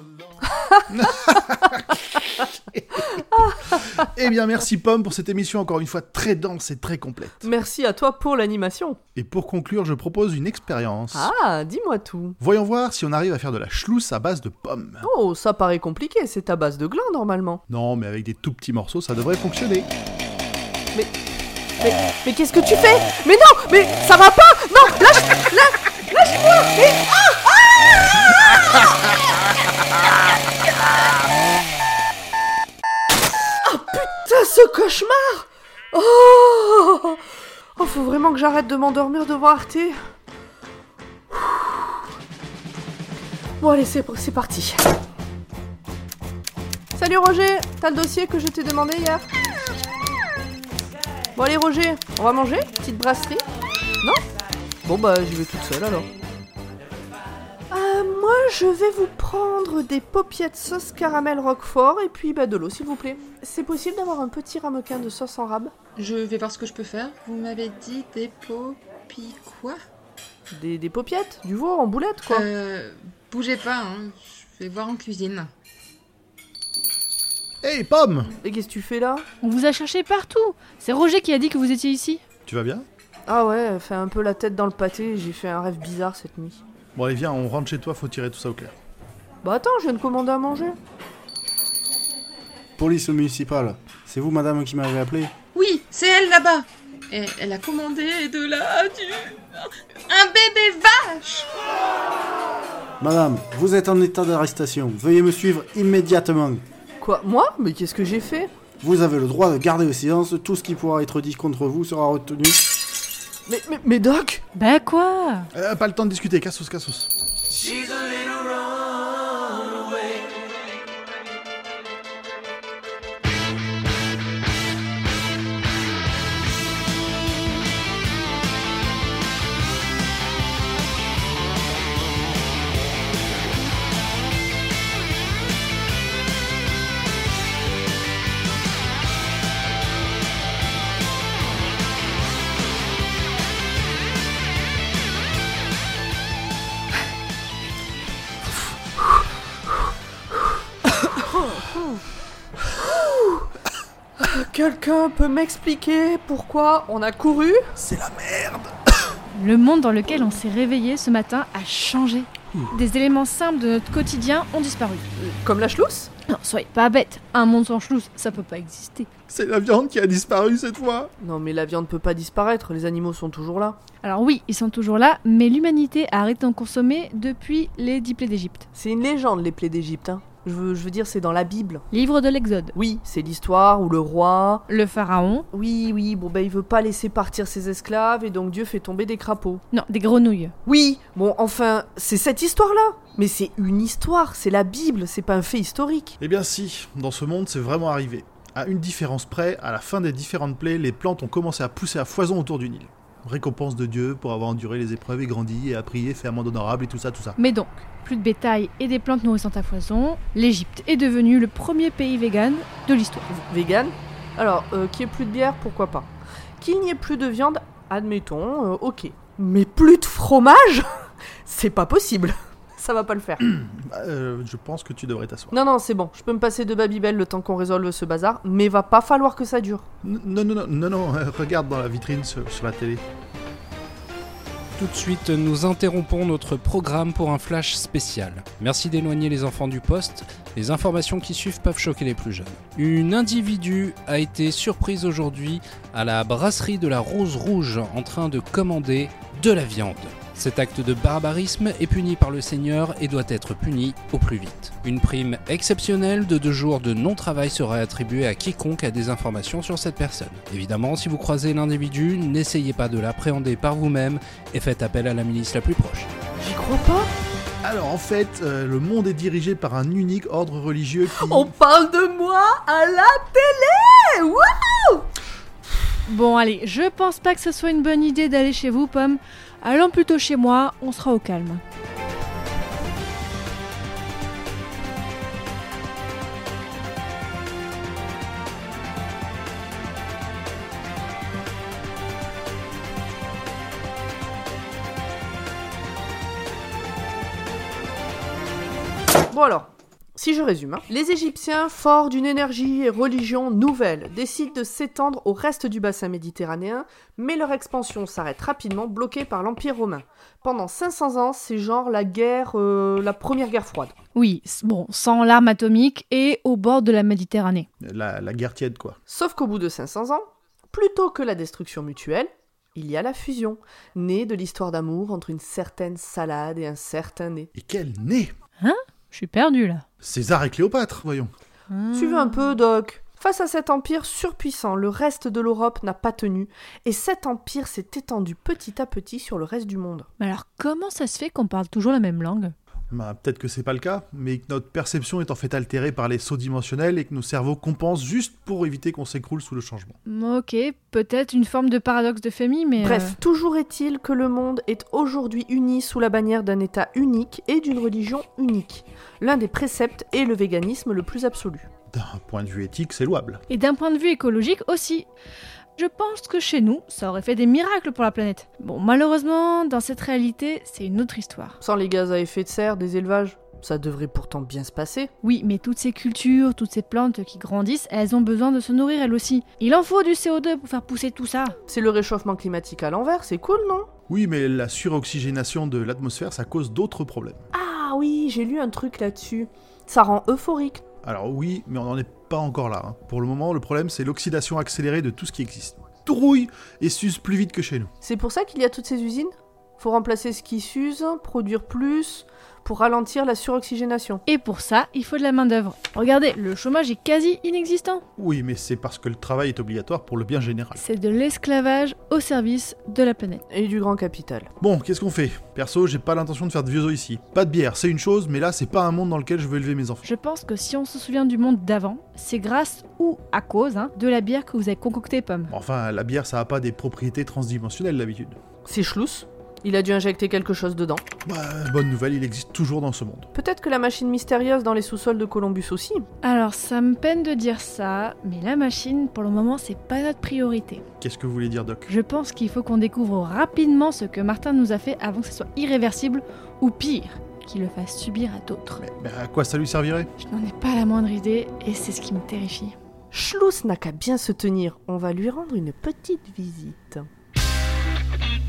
Eh bien, merci Pomme pour cette émission encore une fois très dense et très complète. Merci à toi pour l'animation. Et pour conclure, je propose une expérience. Ah, dis-moi tout. Voyons voir si on arrive à faire de la schlousse à base de pommes. Oh, ça paraît compliqué, c'est à base de gland normalement. Non, mais avec des tout petits morceaux, ça devrait fonctionner. Mais, mais qu'est-ce que tu fais Mais non, mais ça va pas Non, lâche, lâche, lâche-moi mais- Ah, ah putain, ce cauchemar Oh Oh, faut vraiment que j'arrête de m'endormir devant Arte. Bon, allez, c'est c'est parti. Salut Roger, t'as le dossier que je t'ai demandé hier Bon allez Roger, on va manger Petite brasserie Non Bon bah j'y vais toute seule alors. Euh, moi je vais vous prendre des paupiettes sauce caramel roquefort et puis bah, de l'eau s'il vous plaît. C'est possible d'avoir un petit ramequin de sauce en rab Je vais voir ce que je peux faire. Vous m'avez dit des popi quoi Des, des paupiettes Du veau en boulette quoi Euh, bougez pas, hein. je vais voir en cuisine. Hé Eh, Pomme Et qu'est-ce que tu fais là On vous a cherché partout. C'est Roger qui a dit que vous étiez ici. Tu vas bien Ah ouais, fais un peu la tête dans le pâté, j'ai fait un rêve bizarre cette nuit. Bon, allez, viens, on rentre chez toi, faut tirer tout ça au clair. Bah attends, je viens de commander à manger. Police municipale, c'est vous madame qui m'avez appelé Oui, c'est elle là-bas elle, elle a commandé de la... du... Un bébé vache Madame, vous êtes en état d'arrestation. Veuillez me suivre immédiatement. Quoi Moi Mais qu'est-ce que j'ai fait Vous avez le droit de garder le silence. Tout ce qui pourra être dit contre vous sera retenu. mais, mais, mais Doc Bah quoi Euh, pas le temps de discuter, cassos, cassos. Quelqu'un peut m'expliquer pourquoi on a couru C'est la merde Le monde dans lequel on s'est réveillé ce matin a changé. Des éléments simples de notre quotidien ont disparu. Comme la chlousse Non, soyez pas bête. Un monde sans chlousse, ça peut pas exister. C'est la viande qui a disparu cette fois Non mais la viande peut pas disparaître, les animaux sont toujours là. Alors oui, ils sont toujours là, mais l'humanité a arrêté d'en consommer depuis les dix plaies d'Égypte. C'est une légende les plaies d'Égypte. Hein. Je, veux, je veux dire c'est dans la Bible. Livre de l'Exode. Oui, c'est l'histoire où le roi... Le pharaon. Oui, oui, bon bah il veut pas laisser partir ses esclaves et donc Dieu fait tomber des crapauds. Non, des grenouilles. Oui, bon enfin, c'est cette histoire-là. Mais c'est une histoire, c'est la Bible, c'est pas un fait historique. Eh bien si, dans ce monde, c'est vraiment arrivé. À une différence près, à la fin des différentes plaies, les plantes ont commencé à pousser à foison autour du Nil. Récompense de Dieu pour avoir enduré les épreuves et grandi et appris et fait amende honorable et tout ça, tout ça. Mais donc, plus de bétail et des plantes nourrissant à foison, l'Égypte est devenue le premier pays vegan de l'histoire. Vegan Alors, euh, qu'il y ait plus de bière, pourquoi pas. Qu'il n'y ait plus de viande, admettons, euh, ok. Mais plus de fromage C'est pas possible. Ça va pas le faire. Bah, euh, je pense que tu devrais t'asseoir. Non, non, c'est bon. Je peux me passer de Babybel le temps qu'on résolve ce bazar, mais va pas falloir que ça dure. N- Non, non, non, non, non, euh, regarde dans la vitrine sur, sur la télé. Tout de suite, nous interrompons notre programme pour un flash spécial. Merci d'éloigner les enfants du poste. Les informations qui suivent peuvent choquer les plus jeunes. Une individu a été surprise aujourd'hui à la brasserie de la Rose Rouge en train de commander de la viande. Cet acte de barbarisme est puni par le Seigneur et doit être puni au plus vite. Une prime exceptionnelle de deux jours de non-travail sera attribuée à quiconque a des informations sur cette personne. Évidemment, si vous croisez l'individu, n'essayez pas de l'appréhender par vous-même et faites appel à la milice la plus proche. J'y crois pas. Alors en fait, euh, le monde est dirigé par un unique ordre religieux qui... On parle de moi à la télé Ouah Bon allez, je pense pas que ce soit une bonne idée d'aller chez vous, Pomme. Allons plutôt chez moi, on sera au calme. Bon alors, si je résume, hein. les Égyptiens, forts d'une énergie et religion nouvelle, décident de s'étendre au reste du bassin méditerranéen, mais leur expansion s'arrête rapidement, bloquée par l'Empire romain. Pendant 500 ans, c'est genre la guerre, euh, la première guerre froide. Oui, s- bon, sans l'arme atomique et au bord de la Méditerranée. La, la guerre tiède, quoi. Sauf qu'au bout de 500 ans, plutôt que la destruction mutuelle, il y a la fusion, née de l'histoire d'amour entre une certaine salade et un certain nez. Et quel nez Je suis perdue là. César et Cléopâtre, voyons. Hmm. Suivez un peu, Doc. Face à cet empire surpuissant, le reste de l'Europe n'a pas tenu, et cet empire s'est étendu petit à petit sur le reste du monde. Mais alors comment ça se fait qu'on parle toujours la même langue Bah, peut-être que c'est pas le cas, mais que notre perception est en fait altérée par les sauts dimensionnels et que nos cerveaux compensent juste pour éviter qu'on s'écroule sous le changement. Hmm, Ok, peut-être une forme de paradoxe de famille, mais... euh, Bref, toujours est-il que le monde est aujourd'hui uni sous la bannière d'un État unique et d'une religion unique. L'un des préceptes est le véganisme le plus absolu. D'un point de vue éthique, c'est louable. Et d'un point de vue écologique aussi. Je pense que chez nous, ça aurait fait des miracles pour la planète. Bon, malheureusement, dans cette réalité, c'est une autre histoire. Sans les gaz à effet de serre des élevages, ça devrait pourtant bien se passer. Oui, mais toutes ces cultures, toutes ces plantes qui grandissent, elles ont besoin de se nourrir elles aussi. Il en faut du CO2 pour faire pousser tout ça. C'est le réchauffement climatique à l'envers, c'est cool, non Oui, mais la suroxygénation de l'atmosphère, ça cause d'autres problèmes. Ah oui, j'ai lu un truc là-dessus. Ça rend euphorique. Alors oui, mais on n'en est pas encore là. hein. Pour le moment, le problème, c'est l'oxydation accélérée de tout ce qui existe. Tout rouille et s'use plus vite que chez nous. C'est pour ça qu'il y a toutes ces usines Faut remplacer ce qui s'use, produire plus, pour ralentir la suroxygénation. Et pour ça, il faut de la main-d'œuvre. Regardez, le chômage est quasi inexistant. Oui, mais c'est parce que le travail est obligatoire pour le bien général. C'est de l'esclavage au service de la planète. Et du grand capital. Bon, qu'est-ce qu'on fait Perso, j'ai pas l'intention de faire de vieux os ici. Pas de bière, c'est une chose, mais là, c'est pas un monde dans lequel je veux élever mes enfants. Je pense que si on se souvient du monde d'avant, c'est grâce ou à cause hein, de la bière que vous avez concoctée, Pomme. Enfin, la bière, ça a pas des propriétés transdimensionnelles d'habitude. C'est Schluss. Il a dû injecter quelque chose dedans. Bah, bonne nouvelle, il existe toujours dans ce monde. Peut-être que la machine mystérieuse dans les sous-sols de Columbus aussi. Alors, ça me peine de dire ça, mais la machine, pour le moment, c'est pas notre priorité. Qu'est-ce que vous voulez dire, Doc Je pense qu'il faut qu'on découvre rapidement ce que Martin nous a fait avant que ce soit irréversible, ou pire, qu'il le fasse subir à d'autres. mais, mais à quoi ça lui servirait Je n'en ai pas la moindre idée, et c'est ce qui me terrifie. Schluss n'a qu'à bien se tenir. On va lui rendre une petite visite.